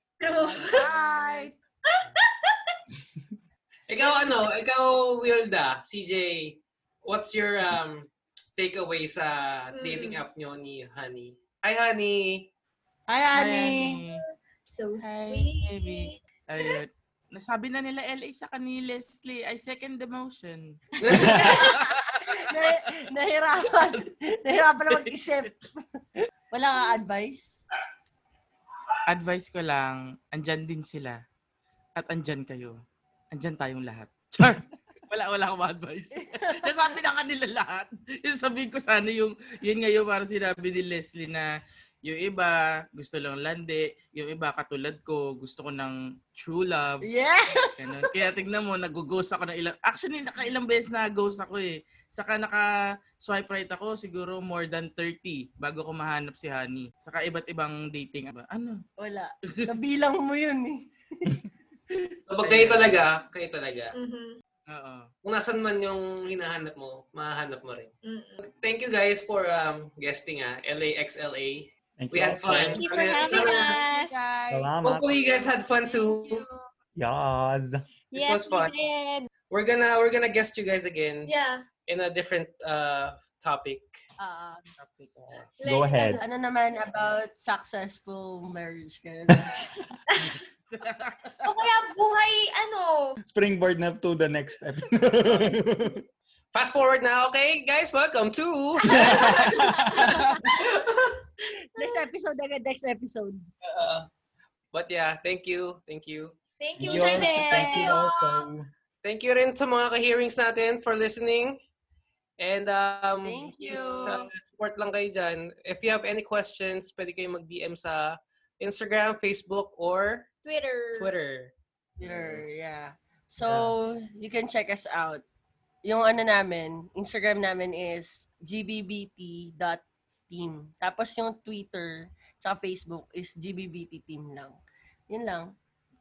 True. Right! Ikaw ano, ikaw Wilda, CJ, what's your um takeaway sa Hmm. dating Mm. app nyo ni Honey? Hi Honey! Hi, Annie. So Hi, sweet. baby. Ayun. Nasabi na nila LA sa kanila, Leslie. I second the motion. Nah- nahirapan. nahirapan na mag-isip. Wala ka advice? Advice ko lang, andyan din sila. At andyan kayo. Andyan tayong lahat. Char! Wala, wala akong advice. Nasabi na kanila lahat. Yung sabihin ko sana yung, yun nga yung parang sinabi ni Leslie na yung iba, gusto lang landi. Yung iba, katulad ko, gusto ko ng true love. Yes! Ganun. Kaya tignan mo, nag-ghost ako na ilang... Actually, nakailang beses na ghost ako eh. Saka naka-swipe right ako, siguro more than 30 bago ko mahanap si Honey. Saka iba't ibang dating. Ano? Ano? Wala. Nabilang mo yun eh. Kapag kayo talaga, kayo talaga. Mhm. Oo. Kung nasan man yung hinahanap mo, mahahanap mo rin. Mhm. Thank you guys for um guesting ah, LAXLA. Thank We had fun. Thank you for having Sana- us. Guys. Salamat. Hopefully you guys had fun too. Yes. This Yes, was fun. we did. We're gonna we're gonna guest you guys again Yeah. in a different uh topic. Ah, Go Like, ahead. ano naman about successful marriage? Ganun. O kaya buhay, ano, Springboard na to the next episode. Fast forward now, okay? Guys, welcome to next episode agad, next episode. Uh, but yeah, thank you. Thank you. thank you, Thank you also. Sir Thank you also. Thank you rin sa mga ka-hearings natin for listening. And um, Thank you. please, uh, support lang kayo dyan. If you have any questions, pwede kayo mag-DM sa Instagram, Facebook, or Twitter. Twitter. Sure, yeah. So, you can check us out. Yung ano namin, Instagram namin is gbbt.team. Tapos yung Twitter sa Facebook is gbbt team lang. Yun lang.